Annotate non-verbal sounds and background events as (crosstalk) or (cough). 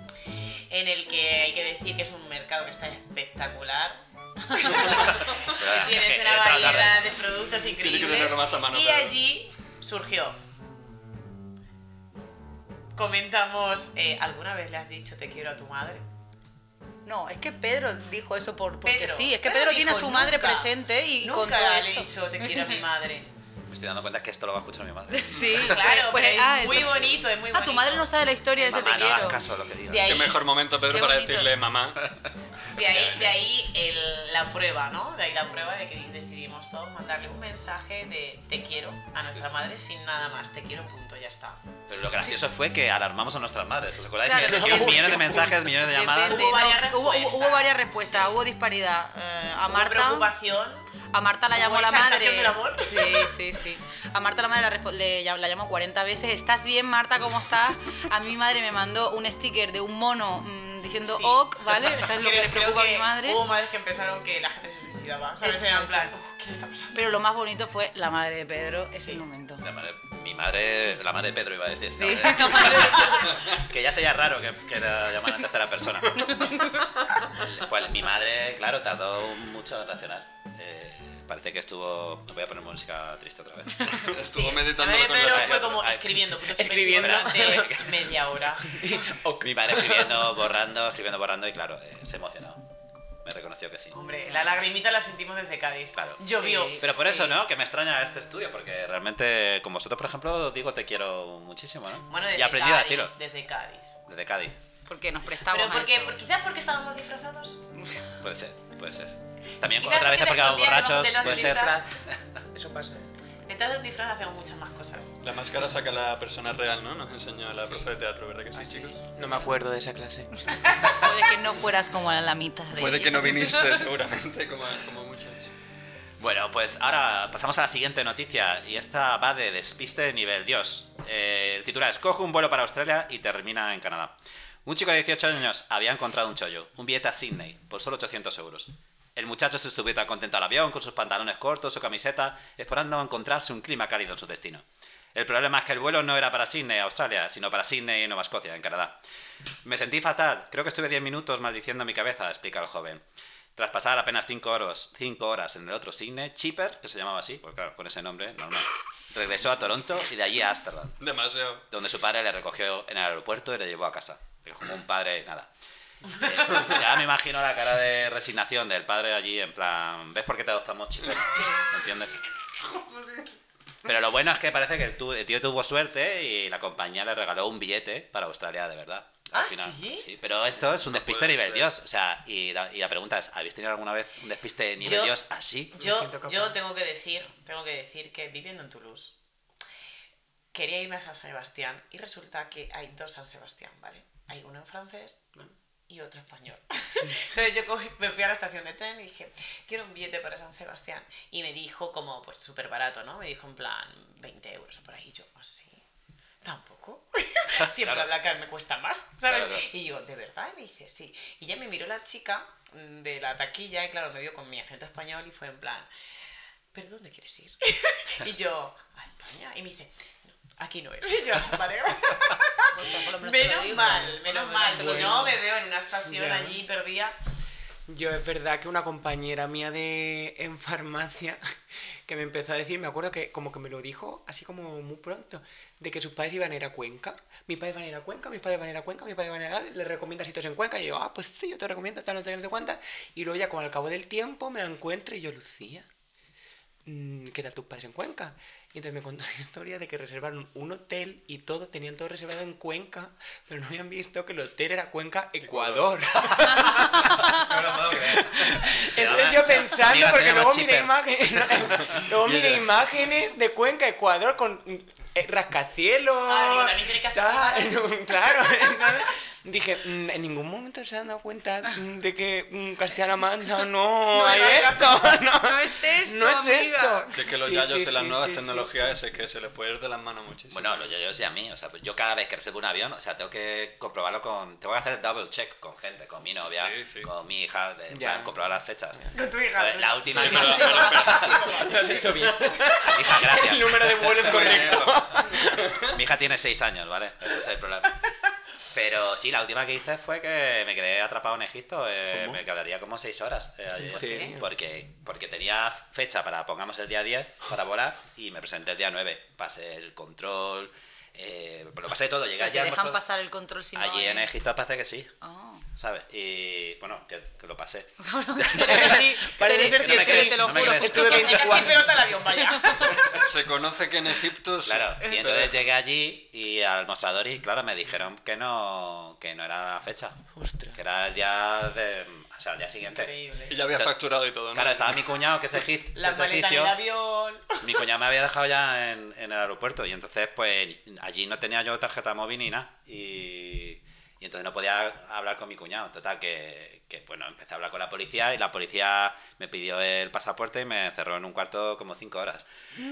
en el que hay que decir que es un mercado que está espectacular. que (laughs) tienes una Ah, Entra tarde. variedad de productos que increíbles. tenerlo más a mano, y claro. allí surgió. Comentamos, eh, ¿alguna vez le has dicho te quiero a tu madre? No, es que Pedro dijo eso por, porque Pedro. sí. Es que Pedro, tiene a dijo, su madre "Nunca, presente y nunca contó le he esto". dicho te quiero a mi madre. Me estoy dando cuenta que esto lo va a escuchar mi madre. (laughs) Sí, Claro, pues, pero ah, es muy eso. bonito, es muy bonito. Ah, tu madre no sabe la historia de ese Mamá, te no hagas quiero. caso a lo que diga. De ahí, Qué mejor momento, Pedro, Qué para bonito. decirle mamá. de ahí, de ahí el- la prueba, ¿no? De ahí la prueba de que decidimos todos mandarle un mensaje de te quiero a nuestra Sí, sí. madre sin nada más, te quiero, punto, ya está. Pero lo gracioso fue que alarmamos a nuestras madres. ¿Os acordáis? (laughs) Claro. Que recibimos millones de mensajes, millones de Sí, sí, llamadas. sí, Hubo no, varias hubo- hubo- respuestas. hubo varias respuestas, hubo disparidad. Eh, a Hubo Marta, preocupación, a Marta la hubo llamó la exaltación madre. del amor. Sí, sí, sí. A Marta la madre la, respo- le llam- la llamó 40 veces. ¿Estás bien, Marta? ¿Cómo estás? A mi madre me mandó un sticker de un mono mm, diciendo Sí. ok, ¿vale? Eso es lo que creo- le creo preocupa a mi que madre. Hubo madres que empezaron que la gente se suicidaba, ¿sabes? Era en Exacto. plan, "Uf, ¿qué le está pasando? Pero lo más bonito fue la madre de Pedro ese Sí. momento. La madre- mi madre, la madre de Pedro iba a decir. Sí, la la madre- madre de- que ya sería raro que, que la llamaran en (laughs) tercera persona. Pues mi madre, claro, tardó mucho en reaccionar. Eh, parece que estuvo. Voy a poner música triste otra vez. (laughs) (laughs) Estuvo La meditando madre de con la Pedro las- fue como Ay. escribiendo, puntos Escribiendo. suspensivos (laughs) durante media hora. Mi madre escribiendo, borrando, escribiendo, borrando y claro, eh, se emocionó. Me reconoció que sí. Hombre, la lagrimita la sentimos desde Cádiz. Claro. Llovió. Sí. Pero por eso, ¿no? Que me extraña este estudio, porque realmente con vosotros, por ejemplo, digo te quiero muchísimo, ¿no? Bueno, desde y aprendí a Cádiz, decirlo. Desde Cádiz. Desde Cádiz. (laughs) Porque nos prestamos Pero a porque, eso. (laughs) quizás porque estábamos disfrazados. Puede ser, puede ser. También Quizás otra vez porque porque te vamos escondías borrachos, debajo de puede un ser. disfraz. Ah, Eso pasa. eh, Detrás de un disfraz hacemos muchas más cosas. La máscara saca la persona real, ¿no? Nos enseñó la profe de teatro, ¿verdad que Ah, sí, chicos? No me acuerdo de esa clase. Puede que no fueras como a la mitad de Puede que no ellos. viniste, seguramente, como, como muchas. Bueno, pues ahora pasamos a la siguiente noticia y esta va de despiste de nivel Dios. Eh, el titular es Coge un vuelo para Australia y termina en Canadá. Un chico de 18 años había encontrado un chollo, un billete a Sydney, por solo 800 euros. El muchacho se subió tan contento al avión con sus pantalones cortos, su camiseta, esperando encontrarse un clima cálido en su destino. El problema es que el vuelo no era para Sydney, Australia, sino para Sydney, Nueva Escocia, en Canadá. Me sentí fatal. Creo que estuve 10 minutos maldiciendo mi cabeza, explica el joven. Tras pasar apenas 5 horas, cinco horas en el otro cine, Chipper, que se llamaba así, pues claro, con ese nombre, normal, regresó a Toronto y de allí a Ámsterdam, Demasiado. donde su padre le recogió en el aeropuerto y le llevó a casa. Como un padre, (laughs) nada. Eh, ya me imagino la cara de resignación del padre allí, en plan, ¿ves por qué te adoptamos, Chipper? ¿Entiendes? Pero lo bueno es que parece que el, tu- el tío tuvo suerte y la compañía le regaló un billete para Australia de verdad. Al ¿Ah, sí? Pero esto es un despiste puede nivel ser. Dios. O sea, y la, y la pregunta es, ¿habéis tenido alguna vez un despiste nivel Yo- Dios así? Yo, siento capaz. yo tengo que decir, tengo que decir que viviendo en Toulouse, quería irme a San Sebastián y resulta que hay dos San Sebastián, ¿vale? Hay uno en francés y otro español. (laughs) Entonces yo cogí- me fui a la estación de tren y dije, quiero un billete para San Sebastián. Y me dijo como, pues súper barato, ¿no? Me dijo en plan 20 euros o por ahí. Y yo, así. Tampoco. (laughs) Siempre Claro. la Black Card me cuesta más, ¿sabes? Claro, claro. Y yo, ¿de verdad? Y me dice, sí. Y ya me miró la chica mm, de la taquilla y claro, me vio con mi acento español y fue en plan, ¿pero dónde quieres ir? (laughs) y yo, a España. Y me dice, no, aquí no es. Y yo, vale, gracias. menos mal, menos mal. Si no, me veo en una estación Ya. allí perdida. Yo es verdad que una compañera mía de en farmacia (laughs) que me empezó a decir, me acuerdo que como que me lo dijo así como muy pronto, de que sus padres iban a ir a Cuenca. Mis padres van a ir a Cuenca, mis padres van a ir a Cuenca, mis padres van a ir a... Le recomienda sitios en Cuenca y yo, ah, pues sí, yo te recomiendo, tal, no sé qué, no sé cuántas. Y luego ya como al cabo del tiempo me la encuentro y yo, Lucía, mm, ¿qué tal tus padres en Cuenca? Y entonces me contó la historia de que reservaron un hotel y todo, tenían todo reservado en Cuenca, pero no habían visto que el hotel era Cuenca, Ecuador. No lo puedo creer. Se Entonces llama- yo se- pensando, amiga, se porque llama luego miré, Chipper. imágenes, (laughs) (laughs) luego miré imágenes de Cuenca, Ecuador, con mm, eh, rascacielos. Ah, digo, también tiene que (laughs) hacer tal, Claro, entonces dije, mm, en ningún momento se han dado cuenta mm, de que mm, Castilla-La Mancha no, No hay es esto. (laughs) No, No es esto, no es amiga. esto. Si es que los Sí, yayos sí, en las sí, nuevas sí, sí, tecnologías sí, es que se les puede ir de las manos muchísimo. Bueno, los (laughs) yoyos y a mí, o sea, pues yo cada vez que reservo un avión, o sea, tengo que comprobarlo con. Tengo que hacer double check con gente, con mi novia, Sí, sí. con mi hija, de, Ya. para comprobar las fechas. Con tu hija, A ver, tú. La última Sí, que. pero- Lo has hecho bien. Mi (laughs) hija, El gracias. número (laughs) de vuelos Muy bien, correcto. Rafa. Mi hija tiene 6 años, ¿vale? Ese es el problema. Pero sí, la última que hice fue que me quedé atrapado en Egipto. eh, ¿Cómo? me quedaría como 6 horas. eh, allí. ¿En serio? Porque, porque tenía fecha para, pongamos, el día 10 para volar y me presenté el día 9. Pasé el control, eh, lo pasé todo. Llegué Pero allí Te al dejan mostrador. pasar el control si no Allí en hay- Egipto parece que sí, (laughs) Ah. ¿sabes? Y bueno, que, que lo pasé. Sí, parece No ser que me sí, crees, te lo no me juro. crees. Estuve Era Era así 24. pelota el avión, vaya. Se conoce que en Egipto. se- Claro, y te entonces deja- llegué allí y al mostrador y claro, me dijeron que no, que no era la fecha. Ostras. Que era el día de, o sea, el día siguiente. y Increíble. ya había Claro. facturado y todo, ¿no? Claro, estaba mi cuñado que se egip- que La es maleta en egipcio. el avión. Mi cuñado me había dejado ya en, en el aeropuerto y entonces pues allí no tenía yo tarjeta móvil ni nada y, y entonces no podía hablar con mi cuñado. Total, que, que bueno, empecé a hablar con la policía y la policía me pidió el pasaporte y me encerró en un cuarto como cinco horas.